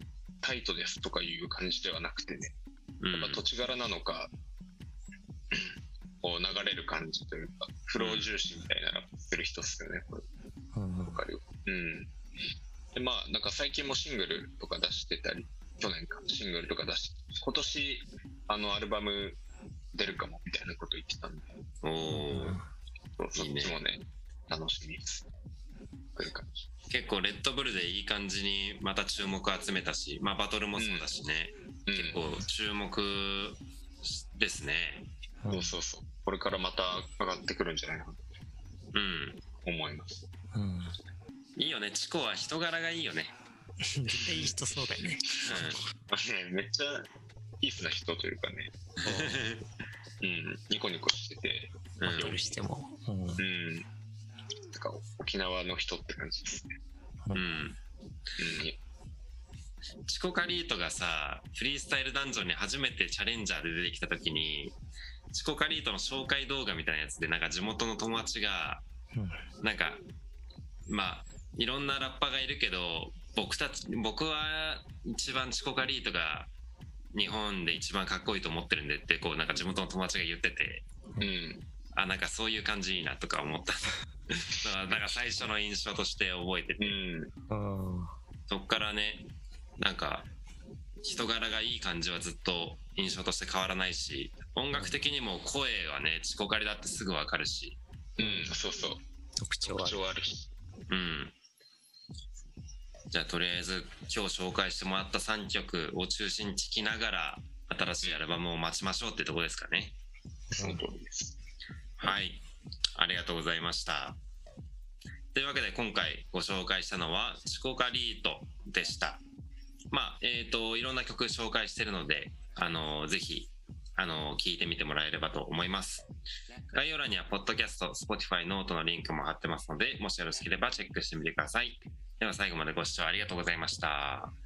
タイトですとかいう感じではなくてね、うん。やっぱ土地柄なのか、こう流れる感じというか、フロー重視みたいなラップってる人っすよね、これうんボカル。うん。で、まあ、なんか最近もシングルとか出してたり、去年か、シングルとか出し、今年、あの、アルバム出るかもみたいなこと言ってたんで、おお、そうそっいいねちもね、楽しみです。という感じ。結構レッドブルでいい感じにまた注目集めたし、まあバトルもそうだしね、結うん。構注目ですね。そうそうそう。これからまた上がってくるんじゃないかなとうん。思います。うん。いいよね、チコは人柄がいいよね。 絶対いい人そうだよね。あのね、 めっちゃいいっすな人というかね、うん、ニコニコしてて、うん。うどんうしても。うん。うん。なんか沖縄の人って感じですね。うんチコカリートがさ、フリースタイルダンジョンに初めてチャレンジャーで出てきたときに、チコカリートの紹介動画みたいなやつで、なんか地元の友達が、うんなんか、まあ、いろんなラッパがいるけど、僕たち、僕は一番チコカリートが日本で一番かっこいいと思ってるんでって、こうなんか地元の友達が言ってて、うん。うん。あ、なんかそういう感じいいなとか思った。 そうなんか最初の印象として覚えててうん。うん。そっからね、なんか、人柄がいい感じはずっと印象として変わらないし、音楽的にも声はね、チコカリだってすぐわかるし、うん。そうそう。特徴は特。徴あるし。うん。じゃあ、とりあえず今日紹介してもらった3曲を中心に聴きながら、新しいアルバムを待ちましょうってとこですかね。その通りです。はい。ありがとうございました。というわけで今回ご紹介したのはチコカリートでした。まあ、えっ、と、いろんな曲紹介してるので、あのぜひ、あの聞いてみてもらえればと思います。概要欄には、ポッドキャスト、Spotify、ノートのリンクも貼ってますので、もしよろしければチェックしてみてください。では最後までご視聴ありがとうございました。あ